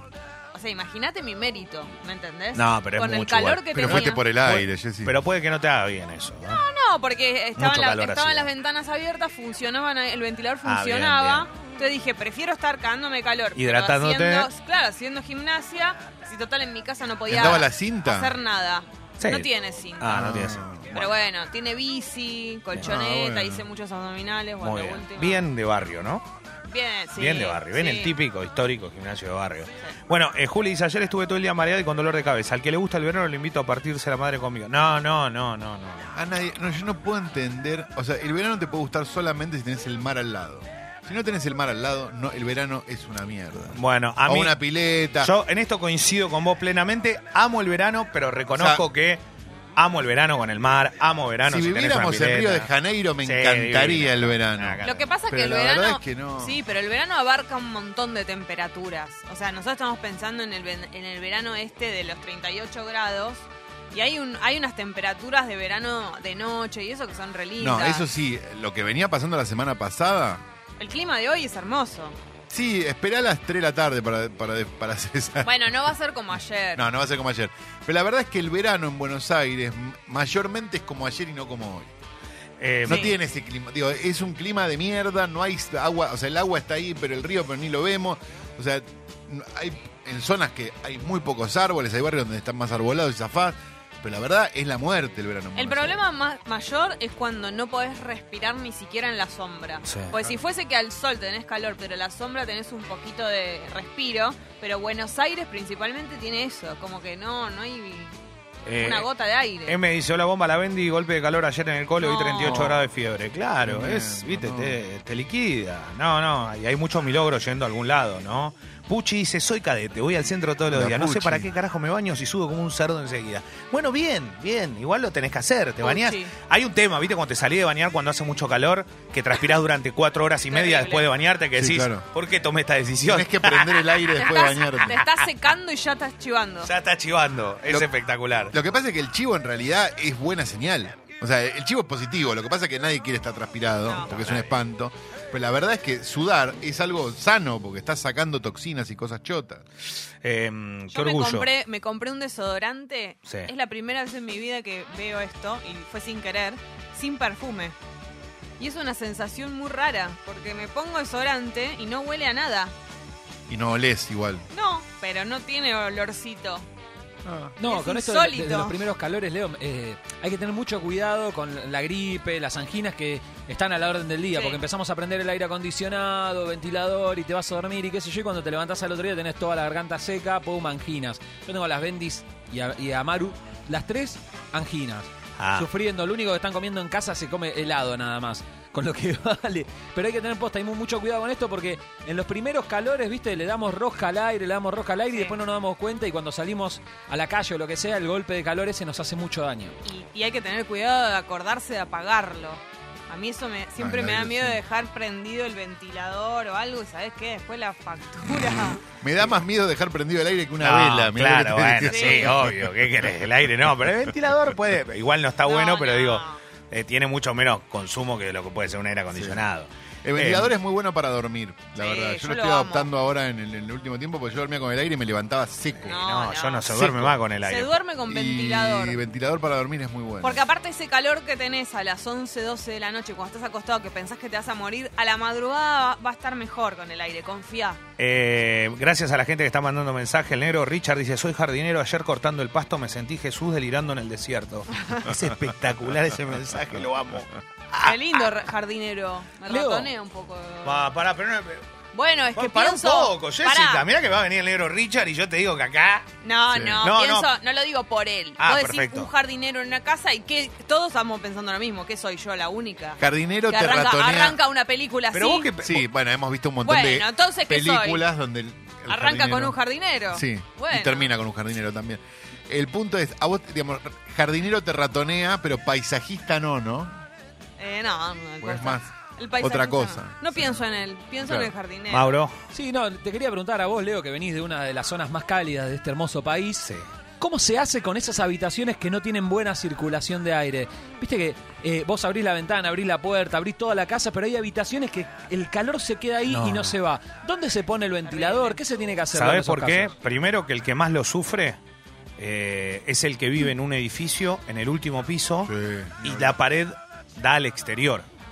O sea, imagínate mi mérito, ¿me entendés? No, pero es Con el mucho calor igual. que Pero tenía. fuiste por el aire, Jessy. Pero puede que no te haga bien eso. ¿no? No, porque estaban, Mucho la- calor estaban hacía. las ventanas abiertas, funcionaban, eh, el ventilador Ah, bien, funcionaba. Entonces dije, prefiero estar cagándome calor. pero Hidratándote. haciendo- claro, haciendo gimnasia. Si total en mi casa no podía ¿Andaba la cinta? hacer nada. Sí. No tiene cinta. Ah, no tiene sentido. Pero bueno, tiene bici, colchoneta, Ah, bueno. hice muchos abdominales, bueno, Muy la bien. última. Bien de barrio, ¿no? bien, sí, bien de barrio. Bien sí. el típico, histórico gimnasio de barrio. Bueno, eh, Juli dice, ayer estuve todo el día mareado y con dolor de cabeza. Al que le gusta el verano lo invito a partirse la madre conmigo. No, no, no, no, no. A nadie- no, yo no puedo entender. O sea, el verano te puede gustar solamente si tenés el mar al lado. Si no tenés el mar al lado, no, el verano es una mierda. Bueno, a o mí... una pileta. Yo en esto coincido con vos plenamente. Amo el verano, pero reconozco O sea, que amo el verano con el mar, amo verano. si ah, tenés una viviéramos en pileta. Río de Janeiro, me Sí, encantaría divino. el verano. Ah, claro. Lo que pasa es Pero que el la verano. verdad es que no. Sí, pero el verano abarca un montón de temperaturas. O sea, nosotros estamos pensando en el, ven- en el verano este de los 38 grados. Y hay, un, hay unas temperaturas de verano de noche y eso que son re lindas. No, eso sí, lo que venía pasando la semana pasada. El clima de hoy es hermoso. Sí, esperá a las 3 de la tarde para, para, para hacer esa. Bueno, no va a ser como ayer. No, no va a ser como ayer. Pero la verdad es que el verano en Buenos Aires m- mayormente es como ayer y no como hoy. Eh, No tiene ese clima. Digo, es un clima de mierda, no hay agua. O sea, el agua está ahí, pero el río pero ni lo vemos. O sea, n- hay en zonas que hay muy pocos árboles, hay barrios donde están más arbolados y zafás. Pero la verdad es la muerte el verano. en El Buenos problema ma- mayor es cuando no podés respirar ni siquiera en la sombra. Sí. Pues si fuese que al sol tenés calor, pero la sombra tenés un poquito de respiro, pero Buenos Aires principalmente tiene eso, como que no, no hay eh, una gota de aire. M dice, hola bomba, la vendí, golpe de calor ayer en el colo, No. y 38 grados de fiebre. Claro, Tremendo, es, viste, no. te, te liquida. No, no, y hay muchos milagros yendo a algún lado, ¿no? Puchi dice, soy cadete, voy al centro todos los La días, no sé Puchi. para qué carajo me baño si sudo como un cerdo enseguida. Bueno, bien, bien, igual lo tenés que hacer, te Puchi. bañás. Hay un tema, viste, cuando te salí de bañar cuando hace mucho calor, que transpirás durante cuatro horas y media Terrible. después de bañarte, que Sí, decís, claro. ¿por qué tomé esta decisión? Tienes que prender el aire Te después de estás, bañarte. te estás secando y ya estás chivando. Ya está chivando, es Lo- espectacular. Lo que pasa es que el chivo en realidad es buena señal. O sea, el chivo es positivo. Lo que pasa es que nadie quiere estar transpirado No. porque es un espanto. Pero la verdad es que sudar es algo sano porque estás sacando toxinas y cosas chotas. Eh, qué Yo me orgullo. compré, me compré un desodorante. Sí. Es la primera vez en mi vida que veo esto, y fue sin querer, sin perfume. Y es una sensación muy rara, porque me pongo desodorante y no huele a nada. Y no olés igual. No, pero no tiene olorcito. No, Es con esto de- de- de, insólito. los primeros calores, Leo, eh, hay que tener mucho cuidado con la gripe, las anginas que están a la orden del día, Sí. porque empezamos a prender el aire acondicionado, ventilador y te vas a dormir y qué sé yo, y cuando te levantás al otro día tenés toda la garganta seca, pum, anginas. Yo tengo a las Bendis y a, y a Maru, las tres anginas. Ah. sufriendo. Lo único que están comiendo en casa se come helado nada más, con lo que vale. Pero hay que tener posta y mu- mucho cuidado con esto porque en los primeros calores, viste, le damos rosca al aire, le damos rosca al aire y Sí. después no nos damos cuenta y cuando salimos a la calle o lo que sea, el golpe de calor ese nos hace mucho daño. Y, y hay que tener cuidado de acordarse de apagarlo. A mí eso me, siempre Ah, me da nadie, miedo sí. de dejar prendido el ventilador o algo y ¿sabes qué? Después la factura. Me da más miedo dejar prendido el aire que una No, vela. mirá lo claro, que te bueno, digo. digo. sí, obvio. ¿Qué querés? El aire no, pero el ventilador puede. Igual no está No, bueno, pero no. digo, eh, tiene mucho menos consumo que lo que puede ser un aire acondicionado. El ventilador Eh, es muy bueno para dormir, la Sí, verdad. Yo, yo lo lo estoy amo. adoptando ahora en el, en el último tiempo porque yo dormía con el aire y me levantaba seco. y No, no, yo no se Seco. duerme más con el aire. Se duerme con ventilador. Y ventilador para dormir es muy bueno. Porque aparte ese calor que tenés a las 11, 12 de la noche cuando estás acostado que pensás que te vas a morir, a la madrugada va- va a estar mejor con el aire, confía. Eh, gracias a la gente que está mandando mensaje. El negro Richard dice: Soy jardinero. Ayer cortando el pasto me sentí Jesús delirando en el desierto. Es espectacular ese mensaje, lo amo. Qué lindo Ah, re- jardinero, me Leo. ratonea un poco. Va, pará, pero no- Bueno, es que pará pienso... un poco, Jessica. Pará. Mirá que va a venir el negro Richard y yo te digo que acá. No, Sí. no, No, pienso, no. no. lo digo por él. Ah, Vos decís perfecto. un jardinero en una casa y que todos estamos pensando lo mismo, que soy yo la única. Jardinero que te arranca, ratonea. arranca una película Pero así, vos que. Sí, bueno, hemos visto un montón de Bueno, entonces, ¿qué soy? películas donde el, el arranca con jardinero- un jardinero. Sí, Bueno. y termina con un jardinero también. El punto es, a vos, digamos, jardinero te ratonea, pero paisajista no, ¿no? Eh, no, no, Pues cosas. más, El paisaje otra no. cosa. No pienso en él, pienso Claro. en el jardinero. Mauro. Sí, no, te quería preguntar a vos, Leo, que venís de una de las zonas más cálidas de este hermoso país. Sí. ¿Cómo se hace con esas habitaciones que no tienen buena circulación de aire? Viste que eh, vos abrís la ventana, abrís la puerta, abrís toda la casa, pero hay habitaciones que el calor se queda ahí No. Eh, y no se va. ¿Dónde se pone el ventilador? ¿Qué se tiene que hacer? en ¿Sabés esos por qué? casos? Primero que el que más lo sufre eh, es el que vive en un edificio, en el último piso, Sí, ni y hablar. la pared da al exterior.